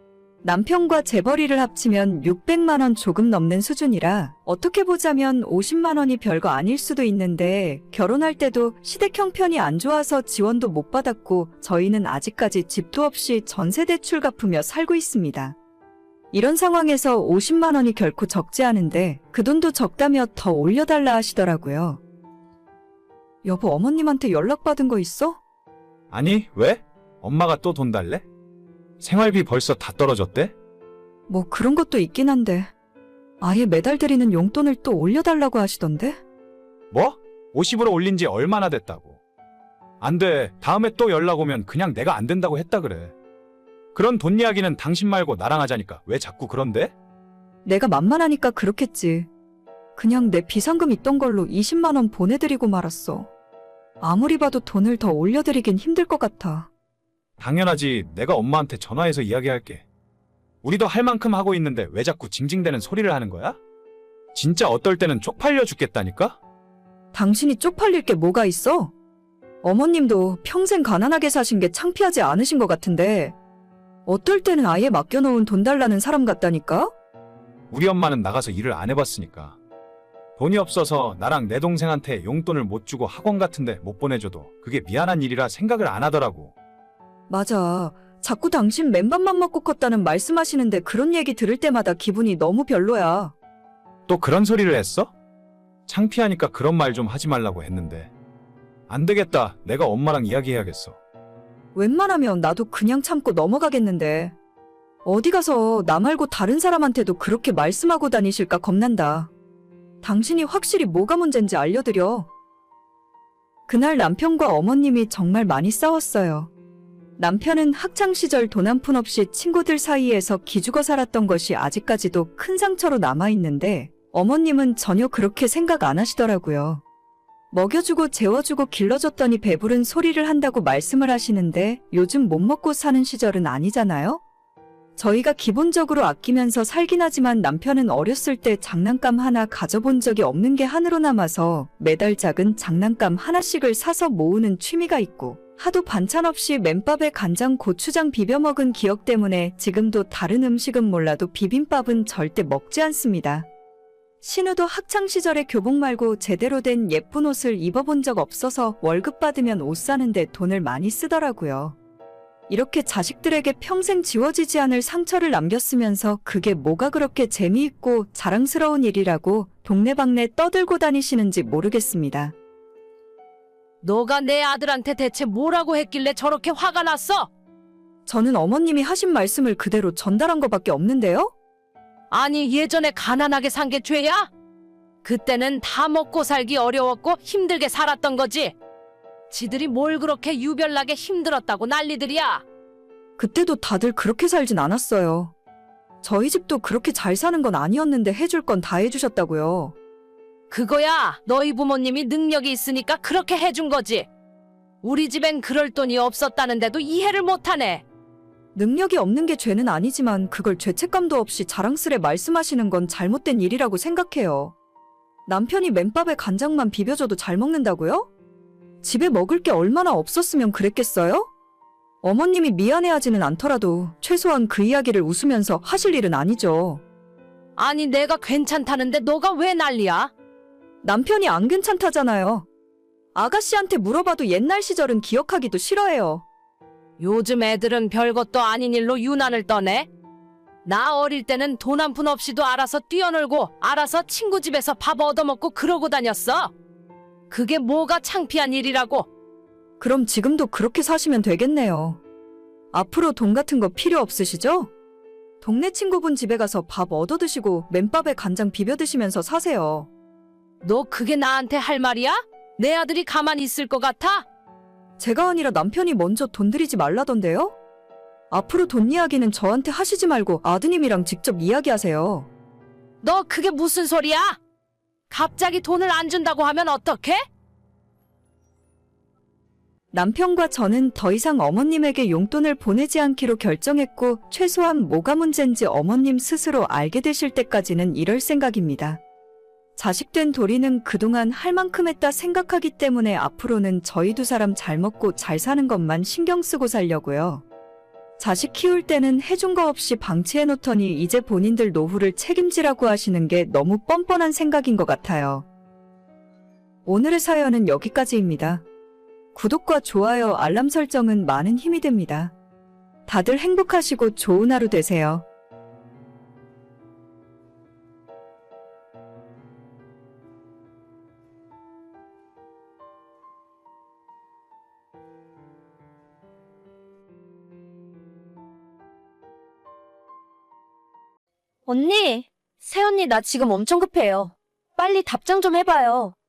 남편과 재벌이를 합치면 600만 원 조금 넘는 수준이라 어떻게 보자면 50만 원이 별거 아닐 수도 있는데 결혼할 때도 시댁 형편이 안 좋아서 지원도 못 받았고 저희는 아직까지 집도 없이 전세 대출 갚으며 살고 있습니다. 이런 상황에서 50만 원이 결코 적지 않은데 그 돈도 적다며 더 올려달라 하시더라고요. 여보 어머님한테 연락받은 거 있어? 아니, 왜? 엄마가 또 돈 달래? 생활비 벌써 다 떨어졌대? 뭐 그런 것도 있긴 한데 아예 매달 드리는 용돈을 또 올려달라고 하시던데? 뭐? 50으로 올린 지 얼마나 됐다고. 안 돼. 다음에 또 연락 오면 그냥 내가 안 된다고 했다 그래. 그런 돈 이야기는 당신 말고 나랑 하자니까 왜 자꾸 그런데? 내가 만만하니까 그렇겠지. 그냥 내 비상금 있던 걸로 20만 원 보내드리고 말았어. 아무리 봐도 돈을 더 올려드리긴 힘들 것 같아. 당연하지. 내가 엄마한테 전화해서 이야기할게. 우리도 할 만큼 하고 있는데 왜 자꾸 징징대는 소리를 하는 거야? 진짜 어떨 때는 쪽팔려 죽겠다니까? 당신이 쪽팔릴 게 뭐가 있어? 어머님도 평생 가난하게 사신 게 창피하지 않으신 것 같은데, 어떨 때는 아예 맡겨놓은 돈 달라는 사람 같다니까? 우리 엄마는 나가서 일을 안 해봤으니까. 돈이 없어서 나랑 내 동생한테 용돈을 못 주고 학원 같은데 못 보내줘도 그게 미안한 일이라 생각을 안 하더라고. 맞아. 자꾸 당신 맨밥만 먹고 컸다는 말씀하시는데 그런 얘기 들을 때마다 기분이 너무 별로야. 또 그런 소리를 했어? 창피하니까 그런 말 좀 하지 말라고 했는데. 안 되겠다. 내가 엄마랑 이야기해야겠어. 웬만하면 나도 그냥 참고 넘어가겠는데. 어디 가서 나 말고 다른 사람한테도 그렇게 말씀하고 다니실까 겁난다. 당신이 확실히 뭐가 문제인지 알려드려. 그날 남편과 어머님이 정말 많이 싸웠어요. 남편은 학창시절 돈 한 푼 없이 친구들 사이에서 기죽어 살았던 것이 아직까지도 큰 상처로 남아있는데 어머님은 전혀 그렇게 생각 안 하시더라고요. 먹여주고 재워주고 길러줬더니 배부른 소리를 한다고 말씀을 하시는데 요즘 못 먹고 사는 시절은 아니잖아요? 저희가 기본적으로 아끼면서 살긴 하지만 남편은 어렸을 때 장난감 하나 가져본 적이 없는 게 한으로 남아서 매달 작은 장난감 하나씩을 사서 모으는 취미가 있고 하도 반찬 없이 맨밥에 간장 고추장 비벼 먹은 기억 때문에 지금도 다른 음식은 몰라도 비빔밥은 절대 먹지 않습니다. 신우도 학창 시절에 교복 말고 제대로 된 예쁜 옷을 입어본 적 없어서 월급 받으면 옷 사는데 돈을 많이 쓰더라고요. 이렇게 자식들에게 평생 지워지지 않을 상처를 남겼으면서 그게 뭐가 그렇게 재미있고 자랑스러운 일이라고 동네방네 떠들고 다니시는지 모르겠습니다. 너가 내 아들한테 대체 뭐라고 했길래 저렇게 화가 났어? 저는 어머님이 하신 말씀을 그대로 전달한 것밖에 없는데요? 아니 예전에 가난하게 산 게 죄야? 그때는 다 먹고 살기 어려웠고 힘들게 살았던 거지. 지들이 뭘 그렇게 유별나게 힘들었다고 난리들이야. 그때도 다들 그렇게 살진 않았어요. 저희 집도 그렇게 잘 사는 건 아니었는데 해줄 건 다 해주셨다고요. 그거야 너희 부모님이 능력이 있으니까 그렇게 해준 거지. 우리 집엔 그럴 돈이 없었다는데도 이해를 못하네. 능력이 없는 게 죄는 아니지만 그걸 죄책감도 없이 자랑스레 말씀하시는 건 잘못된 일이라고 생각해요. 남편이 맨밥에 간장만 비벼줘도 잘 먹는다고요? 집에 먹을 게 얼마나 없었으면 그랬겠어요? 어머님이 미안해하지는 않더라도 최소한 그 이야기를 웃으면서 하실 일은 아니죠. 아니 내가 괜찮다는데 너가 왜 난리야? 남편이 안 괜찮다잖아요. 아가씨한테 물어봐도 옛날 시절은 기억하기도 싫어해요. 요즘 애들은 별것도 아닌 일로 유난을 떠네. 나 어릴 때는 돈 한 푼 없이도 알아서 뛰어놀고 알아서 친구 집에서 밥 얻어먹고 그러고 다녔어. 그게 뭐가 창피한 일이라고. 그럼 지금도 그렇게 사시면 되겠네요. 앞으로 돈 같은 거 필요 없으시죠? 동네 친구분 집에 가서 밥 얻어 드시고 맨밥에 간장 비벼 드시면서 사세요. 너 그게 나한테 할 말이야? 내 아들이 가만히 있을 것 같아? 제가 아니라 남편이 먼저 돈 들이지 말라던데요? 앞으로 돈 이야기는 저한테 하시지 말고 아드님이랑 직접 이야기하세요. 너 그게 무슨 소리야? 갑자기 돈을 안 준다고 하면 어떡해? 남편과 저는 더 이상 어머님에게 용돈을 보내지 않기로 결정했고 최소한 뭐가 문제인지 어머님 스스로 알게 되실 때까지는 이럴 생각입니다. 자식된 도리는 그동안 할 만큼 했다 생각하기 때문에 앞으로는 저희 두 사람 잘 먹고 잘 사는 것만 신경 쓰고 살려고요. 자식 키울 때는 해준 거 없이 방치해 놓더니 이제 본인들 노후를 책임지라고 하시는 게 너무 뻔뻔한 생각인 것 같아요. 오늘의 사연은 여기까지입니다. 구독과 좋아요, 알람 설정은 많은 힘이 됩니다. 다들 행복하시고 좋은 하루 되세요. 언니, 새언니 나 지금 엄청 급해요. 빨리 답장 좀 해봐요.